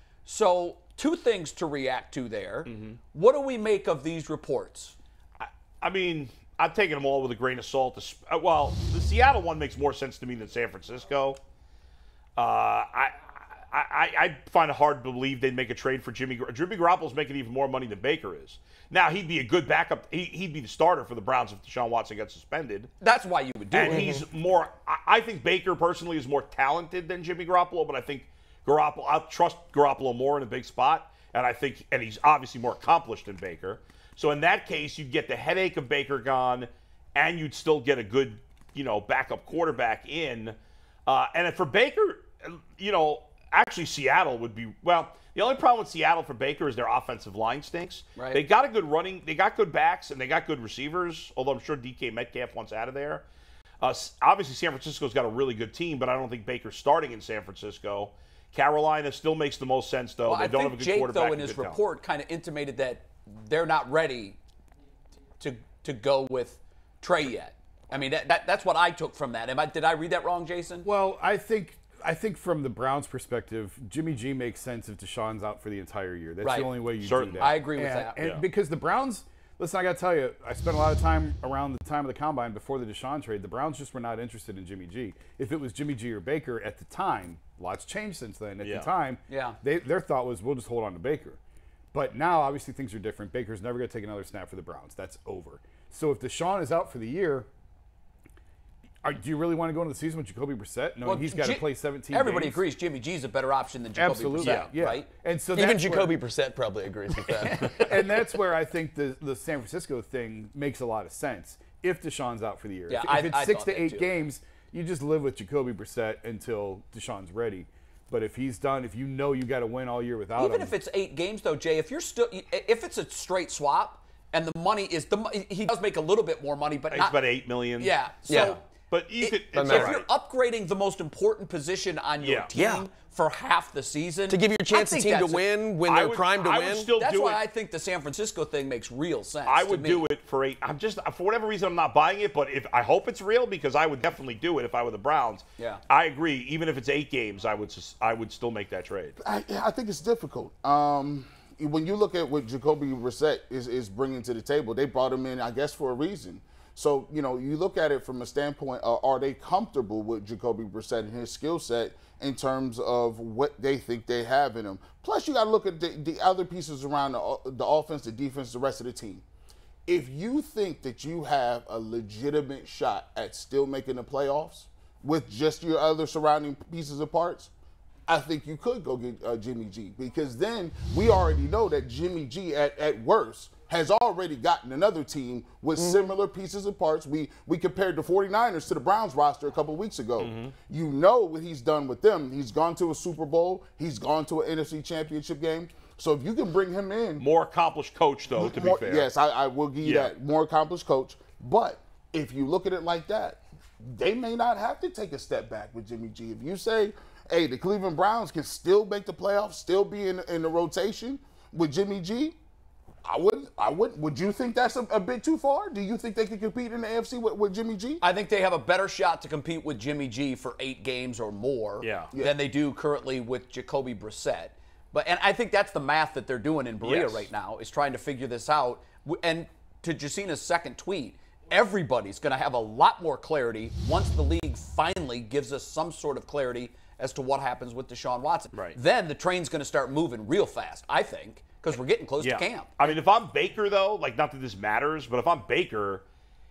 So, two things to react to there. What do we make of these reports? I mean, I'm taking them all with a grain of salt. Uh, Well, the Seattle one makes more sense to me than San Francisco. Uh, I, I, I, I find it hard to believe they'd make a trade for Jimmy. Jimmy Garoppolo's making even more money than Baker is. Now he'd be a good backup. He, he'd be the starter for the Browns if Deshaun Watson gets suspended. That's why you would do And it. he's more. I, I think Baker personally is more talented than Jimmy Garoppolo, but I think Garoppolo. I trust Garoppolo more in a big spot, and I think, and he's obviously more accomplished than Baker. So in that case, you'd get the headache of Baker gone, and you'd still get a good, you know, backup quarterback in. Uh, and for Baker, you know, actually Seattle would be well. The only problem with Seattle for Baker is their offensive line stinks. Right. They got a good running, they got good backs, and they got good receivers. Although I'm sure DK Metcalf wants out of there. Uh, obviously, San Francisco's got a really good team, but I don't think Baker's starting in San Francisco. Carolina still makes the most sense, though. Well, they I don't think have a good Jake, quarterback. though, in his talent. report, kind of intimated that they're not ready to to go with Trey yet. I mean, that, that that's what I took from that. Am I, did I read that wrong, Jason? Well, I think I think from the Browns' perspective, Jimmy G makes sense if Deshaun's out for the entire year. That's Right. the only way you Certainly. do that. I agree with and, that. And Yeah. because the Browns, listen, I got to tell you, I spent a lot of time around the time of the combine before the Deshaun trade. The Browns just were not interested in Jimmy G. If it was Jimmy G or Baker at the time, lots changed since then. At Yeah. the time, Yeah. they, their thought was we'll just hold on to Baker. But now, obviously, things are different. Baker's never going to take another snap for the Browns. That's over. So if Deshaun is out for the year, are, do you really want to go into the season with Jacoby Brissett? No, he's got to play 17 Everybody games? agrees Jimmy G's a better option than Jacoby Absolutely, Brissett, yeah. right? And so Even Jacoby where, Brissett probably agrees with that. and that's where I think the the San Francisco thing makes a lot of sense. If Deshaun's out for the year, Yeah, if, if it's I six to eight too. games, you just live with Jacoby Brissett until Deshaun's ready. But if he's done, if you know you got to win all year without Even him, even if it's eight games, though, Jay, if you're still, if it's a straight swap and the money is the, mo- he does make a little bit more money, but It's not, about eight million. yeah. So Yeah. But you it- could. Doesn't It's matter. if all you're right. upgrading the most important position on your Yeah. team Yeah. for half the season to give your I chance a team to win when I they're would- primed to I win. still That's why it. I think the San Francisco thing makes real sense. I to would me. do it for eight. I'm just for whatever reason I'm not buying it, but if I hope it's real because I would definitely do it if I were the Browns. Yeah. I agree. Even if it's eight games, I would sus- I would still make that trade. I, I think it's difficult. Um, when you look at what Jacoby Brissett is, is bringing to the table, they brought him in, I guess, for a reason. So, you know, you look at it from a standpoint, uh, are they comfortable with Jacoby Brissett and his skill set in terms of what they think they have in him? Plus, you got to look at the, the other pieces around the, the offense, the defense, the rest of the team. If you think that you have a legitimate shot at still making the playoffs with just your other surrounding pieces and parts, I think you could go get uh, Jimmy G because then we already know that Jimmy G at, at worst has already gotten another team with mm-hmm. similar pieces and parts. We we compared the 49ers to the Browns roster a couple weeks ago. Mm-hmm. You know what he's done with them. He's gone to a Super Bowl, he's gone to an NFC championship game. So if you can bring him in More accomplished coach, though. To be fair, Yes, I, I will give you Yeah. that. More accomplished coach. But if you look at it like that, they may not have to take a step back with Jimmy G. If you say, hey, the Cleveland Browns can still make the playoffs, still be in, in the rotation with Jimmy G, I wouldn't. I wouldn't. Would you think that's a, a bit too far? Do you think they could compete in the AFC with, with Jimmy G? I think they have a better shot to compete with Jimmy G for eight games or more Yeah. than they do currently with Jacoby Brissett. But and I think that's the math that they're doing in Berea Yes. right now is trying to figure this out. And to Josina's second tweet, everybody's going to have a lot more clarity once the league finally gives us some sort of clarity as to what happens with Deshaun Watson. Right. Then the train's going to start moving real fast, I think, because we're getting close to camp. I mean, if I'm Baker, though, like, not that this matters, but if I'm Baker,